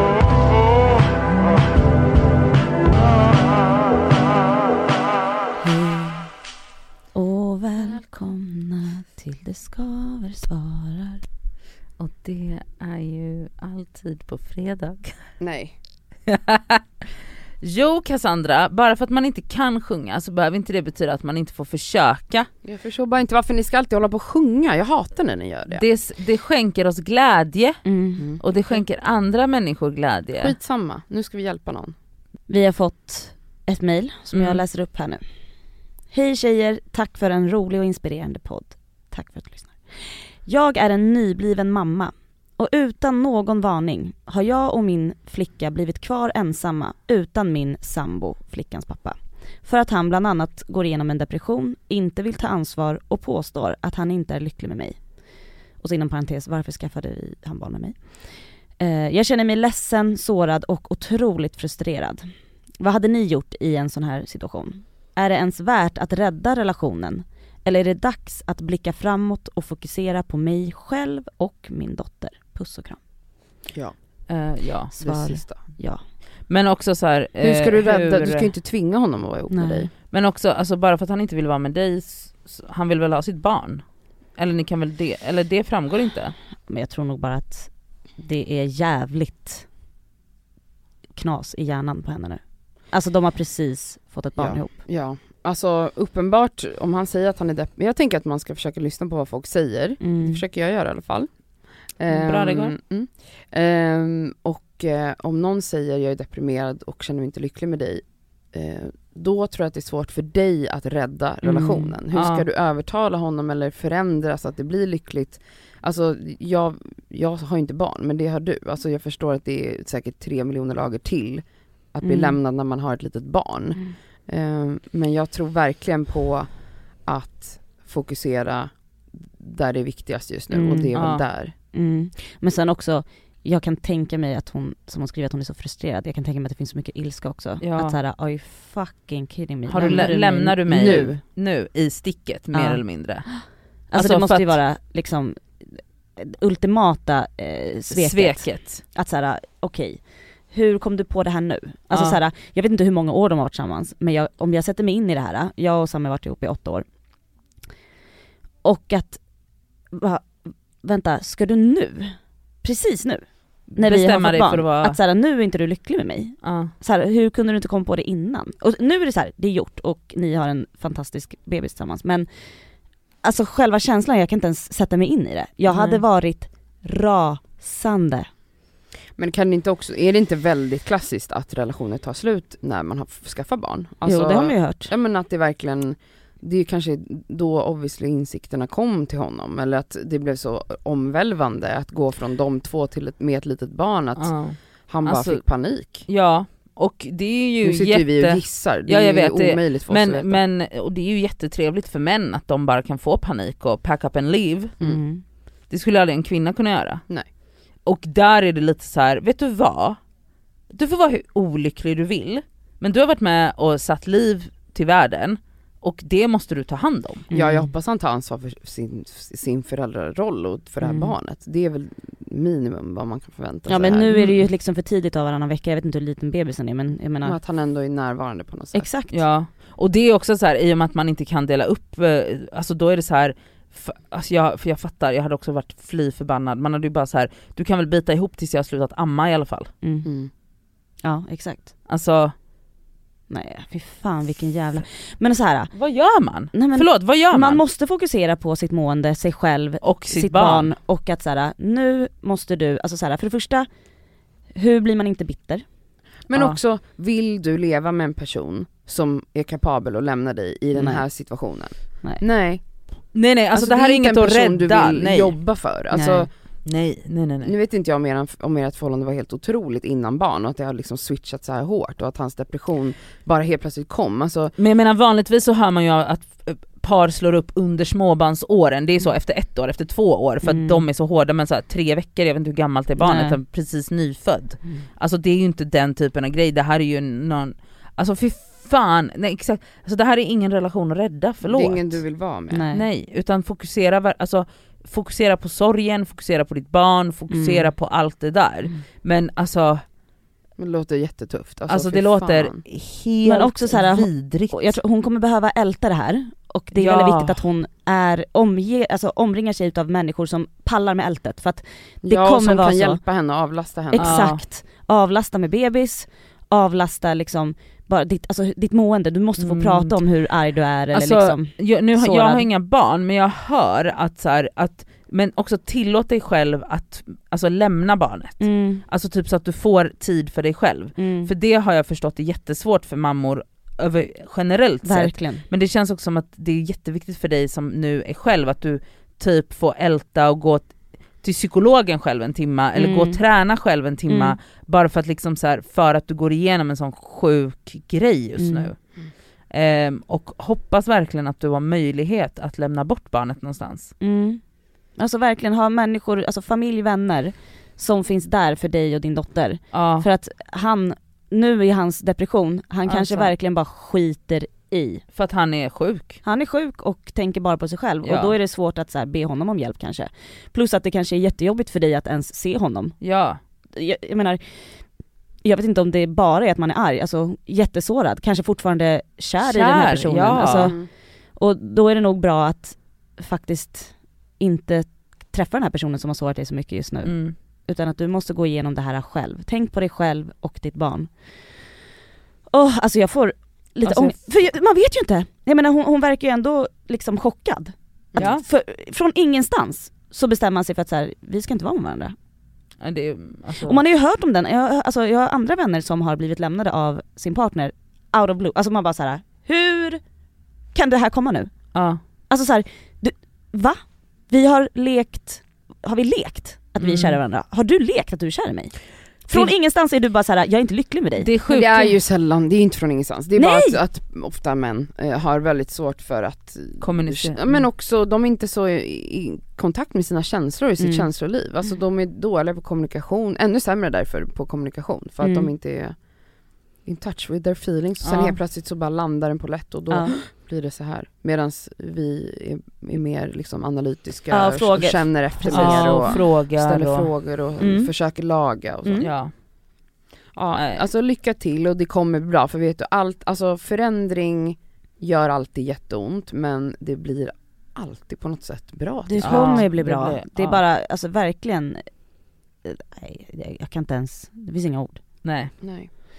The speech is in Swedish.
Och välkomna till Det skaver svarar. Och det är ju alltid på fredag. Nej. jo Cassandra, bara för att man inte kan sjunga så behöver inte det betyda att man inte får försöka. Jag förstår bara inte varför ni ska alltid hålla på och sjunga. Jag hatar när ni gör det. Det, det skänker oss glädje Mm. och det skänker andra människor glädje. Skitsamma, nu ska vi hjälpa någon. Vi har fått ett mail som Mm. jag läser upp här nu. Hej tjejer, tack för en rolig och inspirerande podd. Tack för att du lyssnar. Jag är en nybliven mamma och utan någon varning har jag och min flicka blivit kvar ensamma utan min sambo, flickans pappa. För att han bland annat går igenom en depression, inte vill ta ansvar och påstår att han inte är lycklig med mig. Och så inom parentes, varför skaffade vi han barn med mig? Eh, jag känner mig ledsen, sårad och otroligt frustrerad. Vad hade ni gjort i en sån här situation? Är det ens värt att rädda relationen? Eller är det dags att blicka framåt och fokusera på mig själv och min dotter? Puss och kram. Ja, Eh, ja. det Svar sista. ja. Men också så här, Hur ska du eh, rädda? hur- Du ska ju inte tvinga honom att vara ihop med Nej. dig. Men också, alltså bara för att han inte vill vara med dig, han vill väl ha sitt barn? Eller ni kan väl det, eller det framgår inte? Men jag tror nog bara att det är jävligt knas i hjärnan på henne nu. Alltså de har precis fått ett barn Ja. ihop. Ja, alltså uppenbart om han säger att han är deppig, jag tänker att man ska försöka lyssna på vad folk säger. Det Mm. försöker jag göra i alla fall. Bra det går. Ehm, Mm. Ehm, och eh, om någon säger jag är deprimerad och känner mig inte lycklig med dig, eh, då tror jag att det är svårt för dig att rädda Mm. relationen. Hur ska Ja. du övertala honom eller förändra så att det blir lyckligt? Alltså jag, jag har inte barn, men det har du. Alltså jag förstår att det är säkert tre miljoner lager till att bli Mm. lämnad när man har ett litet barn. Ehm, men jag tror verkligen på att fokusera där det är viktigast just nu och Mm, det är väl ja. där. Mm. Men sen också, jag kan tänka mig att hon, som hon skriver att hon är så frustrerad, jag kan tänka mig att det finns så mycket ilska också. Ja. Att såhär, are you fucking kidding me? Har du, lä- mig lämnar du mig nu? nu i sticket mer Ja. eller mindre? Alltså, Alltså, det måste för ju vara liksom ultimata eh, sveket. Sveket. Att såhär, okej, hur kom du på det här nu? Alltså Ja. såhär, jag vet inte hur många år de har varit tillsammans, men jag, om jag sätter mig in i det här, jag och Sam har varit ihop i åtta år. Och att, vänta, ska du nu? Precis nu? När vi har fått barn, för att vara- att såhär, nu är inte du lycklig med mig. Ja. Så här, hur kunde du inte komma på det innan? Och nu är det så här, det är gjort och ni har en fantastisk bebis tillsammans men Alltså själva känslan, jag kan inte ens sätta mig in i det. Jag Nej. hade varit rasande. Men kan det inte också, är det inte väldigt klassiskt att relationer tar slut när man har skaffat barn? Alltså, jo det har man ju hört. Ja men att det verkligen, det är kanske då obviously insikterna kom till honom eller att det blev så omvälvande att gå från de två till ett, med ett litet barn att Ja. han bara Alltså, fick panik. ja, och det är ju Nu sitter jätte... vi och gissar, det Ja, jag är vet ju omöjligt för oss att veta. men, men, och det är ju jättetrevligt för män att de bara kan få panik och pack up and leave. Mm. Mm. Det skulle aldrig en kvinna kunna göra. Nej. Och där är det lite så här, vet du vad? Du får vara hur olycklig du vill, men du har varit med och satt liv till världen och det måste du ta hand om. Ja jag Mm. hoppas han tar ansvar för sin, sin föräldraroll och för det här Mm. barnet. Det är väl minimum vad man kan förvänta sig. Ja men här. nu är det ju liksom för tidigt av varannan vecka, jag vet inte hur liten bebisen är men jag menar Och Att han ändå är närvarande på något sätt. Exakt. Ja, och det är också så här i och med att man inte kan dela upp, eh, alltså då är det så här Alltså jag, för jag fattar, jag hade också varit fly förbannad. Man hade ju bara så här, du kan väl bita ihop tills jag har slutat amma i alla fall. Mm. Mm. Ja exakt. Alltså, Nej fy fan vilken jävla, men så här. vad gör man? Nej, men Förlåt, vad gör man? man måste fokusera på sitt mående, sig själv, och sitt, sitt, barn. barn. och att så här, nu måste du, alltså så här, för det första, hur blir man inte bitter? Men Ja. också, vill du leva med en person som är kapabel att lämna dig i den Nej. här situationen? Nej. Nej. Nej nej, alltså, det här är inte inget en att person rädda. du vill nej. jobba för. Alltså, Nej. Nej, nej, nej, nej. Nu vet inte jag om, eran, om ert förhållande var helt otroligt innan barn och att det har liksom switchat så här hårt och att hans depression bara helt plötsligt kom. Alltså, Men jag menar vanligtvis så hör man ju att eh, par slår upp under småbarnsåren, det är så efter ett år, efter två år för Mm. att de är så hårda men så här, tre veckor, jag vet inte hur gammalt är barnet, är precis nyfödd. Mm. Alltså det är ju inte den typen av grej, det här är ju någon, alltså fy fan, nej exakt, alltså det här är ingen relation att rädda, förlåt. Det är ingen du vill vara med. Nej. Nej, utan fokusera, alltså, fokusera på sorgen, fokusera på ditt barn, fokusera Mm. på allt det där. Mm. Men alltså, Men det låter jättetufft. Alltså, alltså det låter fan. helt Men också så här, vidrigt. Och jag tror hon kommer behöva älta det här och det är Ja. väldigt viktigt att hon är omge, alltså omringar sig utav människor som pallar med ältet för att det ja, kommer som vara kan så. hjälpa henne och avlasta henne. exakt, avlasta med bebis, avlasta liksom bara ditt, alltså, ditt mående, du måste få Mm. prata om hur arg du är Alltså, eller liksom jag, nu, har- jag sårad. har inga barn men jag hör att så här, att, men också tillåt dig själv att alltså, lämna barnet. mm, Alltså typ så att du får tid för dig själv. mm, För det har jag förstått är jättesvårt för mammor över, generellt sett. verkligen. Men det känns också som att det är jätteviktigt för dig som nu är själv att du typ får älta och gå till psykologen själv en timma eller gå och Mm. träna själv en timma Mm. bara för att liksom så här, för att du går igenom en sån sjuk grej just Mm. nu. Ehm, och hoppas verkligen att du har möjlighet att lämna bort barnet någonstans. Mm. Alltså verkligen ha människor, alltså familj, vänner som finns där för dig och din dotter. Ja, För att han, nu i hans depression, han kanske Alltså. verkligen bara skiter i. för att han är sjuk. Han är sjuk och tänker bara på sig själv Ja. och då är det svårt att så här, be honom om hjälp kanske. Plus att det kanske är jättejobbigt för dig att ens se honom. Ja, Jag, jag menar, jag vet inte om det bara är att man är arg, alltså jättesårad, kanske fortfarande kär, i den här Kär, personen. ja. Alltså, Mm. och då är det nog bra att faktiskt inte träffa den här personen som har sårat dig så mycket just nu. mm. Utan att du måste gå igenom det här själv. Tänk på dig själv och ditt barn. Åh, alltså jag får lite Alltså- ångest. För man vet ju inte. Jag menar hon, hon verkar ju ändå liksom chockad. Ja. för, från ingenstans så bestämmer man sig för att så här, vi ska inte vara med varandra. Ja, det, alltså, Och man har ju hört om den, jag, alltså, jag har andra vänner som har blivit lämnade av sin partner out of blue. Alltså man bara så här, hur kan det här komma nu? ja. Alltså så här, du, va? Vi har lekt, har vi lekt att vi är Mm. kära varandra? Har du lekt att du är kär i mig? Från ingenstans är du bara så här, jag är inte lycklig med dig. Det är sjukt. det är ju sällan, det är inte från ingenstans. Det är bara Nej! att, att ofta män eh, har väldigt svårt för att Kommunicera. Ja, Men också, de är inte så i, i kontakt med sina känslor i sitt Mm. känsloliv. Alltså de är dåliga på kommunikation, ännu sämre därför på kommunikation. För att Mm. de inte är in touch with their feelings. Och sen Ja. helt plötsligt så bara landar den på lätt och då Ja. Blir det så här. Medan vi är, är mer liksom analytiska Ja, och frågor. känner efter mer ja, och och frågar ställer och, frågor och Mm. försöker laga och så. Mm. Ja. Ja, Nej. alltså lycka till och det kommer bli bra för vet du, allt, alltså förändring gör alltid jätteont men det blir alltid på något sätt bra. Det Ja, kommer ju bli det bra. blir- det är ja. bara, alltså verkligen, eh, nej jag- jag kan inte ens, det finns inga ord. Nej. Nej.